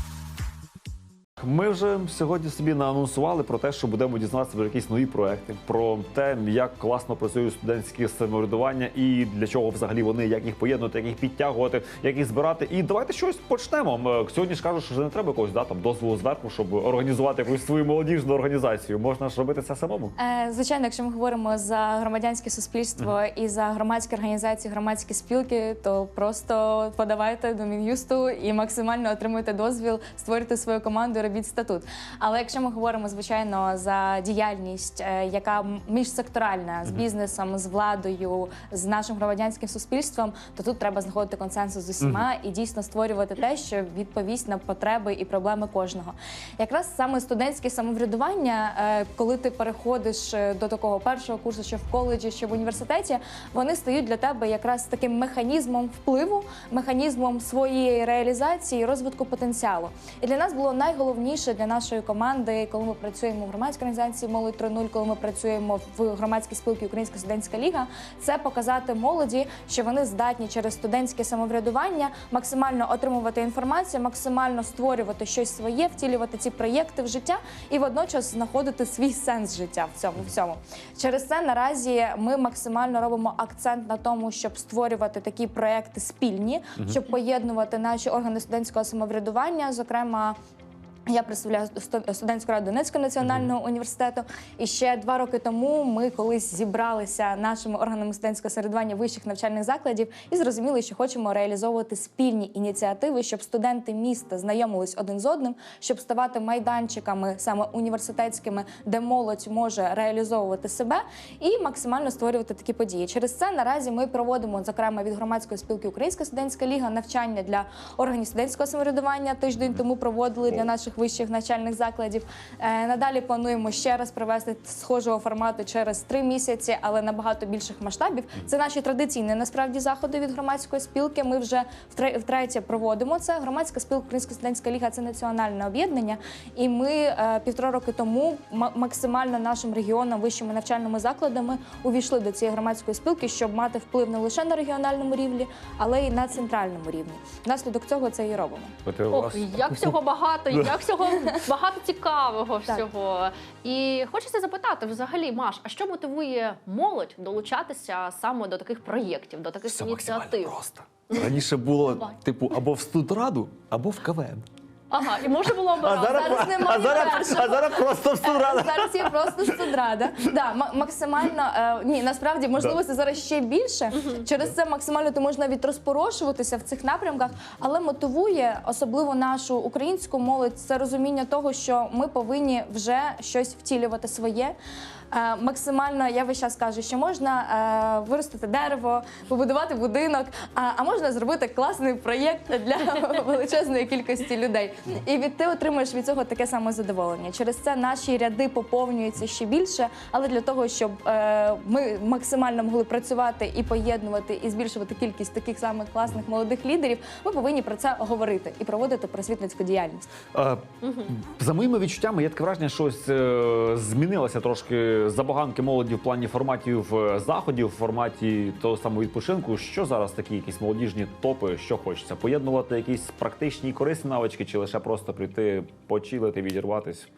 Ми вже сьогодні собі наанонсували про те, що будемо дізнаватися про якісь нові проекти, про те, як класно працюють студентські самоврядування і для чого взагалі вони, як їх поєднувати, як їх підтягувати, як їх збирати. І давайте щось почнемо. Сьогодні ж кажуть, що вже не треба якогось да, там, дозволу зверху, щоб організувати якусь свою молодіжну організацію. Можна ж робити це самому. Е, Звичайно, якщо ми говоримо за громадянське суспільство і за громадські організації, громадські спілки, то просто подавайте до мін'юсту і максимально отримуйте дозвіл, створюйте свою команду, робіть статут. Але якщо ми говоримо звичайно за діяльність, е, яка міжсекторальна з бізнесом, з владою, з нашим громадянським суспільством, то тут треба знаходити консенсус з усіма і дійсно створювати те, що відповість на потреби і проблеми кожного. Якраз саме студентське самоврядування, е, коли ти переходиш е, до такого першого курсу, чи в коледжі, чи в університеті, вони стають для тебе якраз таким механізмом впливу, механізмом своєї реалізації і розвитку потенціалу. І для нас було найголовніше для нашої команди, коли ми працюємо в громадській організації Молодь 3.0, коли ми працюємо в громадській спілці Українська студентська ліга, це показати молоді, що вони здатні через студентське самоврядування максимально отримувати інформацію, максимально створювати щось своє, втілювати ці проєкти в життя і водночас знаходити свій сенс життя в цьому всьому. Через це наразі ми максимально робимо акцент на тому, щоб створювати такі проекти спільні, щоб поєднувати наші органи студентського самоврядування, зокрема. Я представляю сту- студентську раду Донецького національного університету. І ще два роки тому ми колись зібралися нашими органами студентського середування вищих навчальних закладів і зрозуміли, що хочемо реалізовувати спільні ініціативи, щоб студенти міста знайомились один з одним, щоб ставати майданчиками саме університетськими, де молодь може реалізовувати себе і максимально створювати такі події. Через це наразі ми проводимо, зокрема від громадської спілки Українська студентська ліга, навчання для органів студентського самоврядування. Тиждень тому проводили для наших вищих навчальних закладів. Е, Надалі плануємо ще раз провести схожого формату через три місяці, але набагато більших масштабів. Це наші традиційні насправді заходи від громадської спілки. Ми вже втретє проводимо це. Громадська спілка Українська студентська ліга це національне об'єднання. І ми е, півтора роки тому максимально нашим регіонам, вищими навчальними закладами увійшли до цієї громадської спілки, щоб мати вплив не лише на регіональному рівні, але й на центральному рівні. Внаслідок цього це і робимо. Ох, як всього багато, як всього багато цікавого всього. І хочеться запитати взагалі, Маш, а що мотивує молодь долучатися саме до таких проєктів, до таких Все максимально ініціатив? просто. Раніше було типу або в студраду, або в КВН. Ага, і можна було обирати. зараз немає а зараз, першого. а зараз просто в. Зараз є просто студрада. Да, ма- максимально е, ні, насправді можливості зараз ще більше. Через це максимально ти можеш навіть розпорошуватися в цих напрямках, але мотивує особливо нашу українську молодь це розуміння того, що ми повинні вже щось втілювати своє. Е, максимально я весь час кажу, що можна е, виростити дерево, побудувати будинок, а, можна зробити класний проєкт для величезної кількості людей. І від ти отримуєш від цього таке саме задоволення. Через це наші ряди поповнюються ще більше, але для того, щоб е, ми максимально могли працювати і поєднувати і збільшувати кількість таких самих класних молодих лідерів, ми повинні про це говорити і проводити просвітницьку діяльність. За моїми відчуттями, є таке враження, що змінилося трошки забаганки молоді в плані форматів е, заходів, в форматі того самого відпочинку. Що зараз такі якісь молодіжні топи? Що хочеться? Поєднувати якісь практичні і корисні навички, чи лише просто прийти, почилити, відірватись?